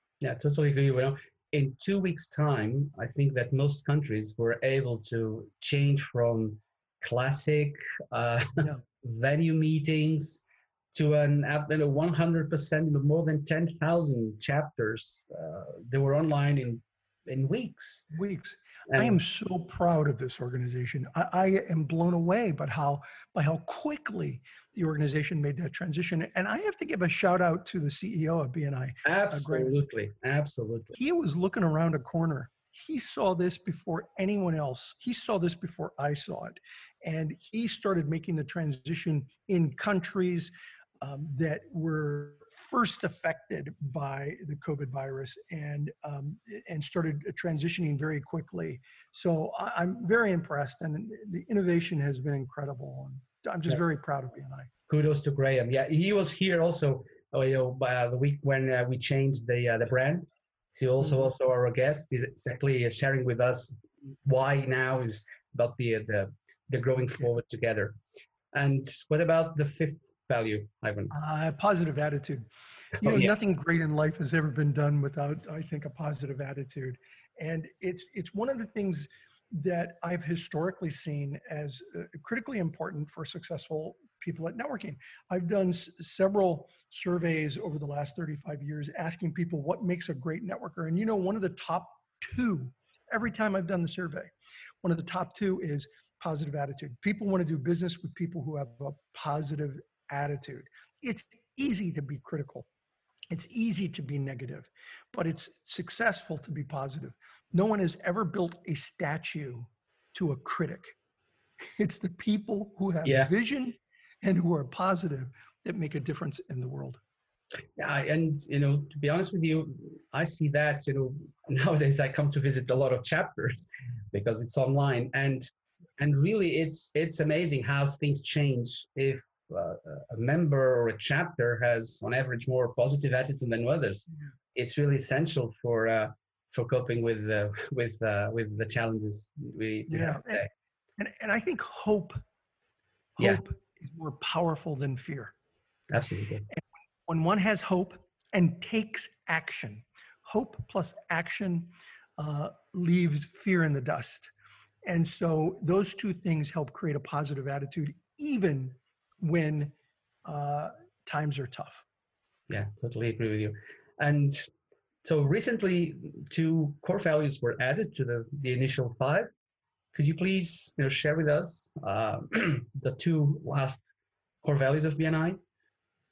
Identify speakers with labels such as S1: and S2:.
S1: Yeah, totally agree. Well, in two weeks' time, I think that most countries were able to change from classic uh, yeah. Venue meetings to an you know, 100% more than 10,000 chapters. Uh, they were online in in weeks.
S2: Weeks. And I am so proud of this organization. I, I, am blown away by how by how quickly the organization made that transition. And I have to give a shout out to the CEO of BNI.
S1: Absolutely, uh, absolutely.
S2: He was looking around a corner. He saw this before anyone else. He saw this before I saw it. And he started making the transition in countries um, that were first affected by the COVID virus and um, and started transitioning very quickly. So I, am very impressed, and the innovation has been incredible. And I'm just yeah. very proud of BNI.
S1: Kudos to Graham. Yeah, he was here also. Oh, you know, by the week when uh, we changed the uh, the brand. He also mm-hmm. also our guest is exactly sharing with us why now is about the the the growing forward together. And what about the fifth value, Ivan?
S2: Uh, positive attitude. You oh, yeah. nothing great in life has ever been done without, I think, a positive attitude. And it's it's one of the things that I've historically seen as uh, critically important for successful people at networking. I've done s- several surveys over the last 35 years asking people what makes a great networker. And you know, one of the top two, every time I've done the survey, one of the top two is positive attitude. People want to do business with people who have a positive attitude. It's easy to be critical. It's easy to be negative, but it's successful to be positive. No one has ever built a statue to a critic. It's the people who have
S1: Yeah.
S2: vision and who are positive that make a difference in the world.
S1: Yeah, and you know, to be honest with you, I see that you know nowadays I come to visit a lot of chapters because it's online, and and really it's it's amazing how things change if uh, a member or a chapter has on average more positive attitude than others. It's really essential for uh, for coping with uh, with uh, with the challenges we, we
S2: Yeah,
S1: have today.
S2: And, and I think hope,
S1: Yeah.
S2: hope is more powerful than fear.
S1: Absolutely.
S2: when one has hope and takes action, hope plus action uh, leaves fear in the dust. And so those two things help create a positive attitude, even when uh, times are tough.
S1: Yeah, totally agree with you. And so recently, two core values were added to the, the initial five. Could you please you know, share with us uh, the two last core values of BNI?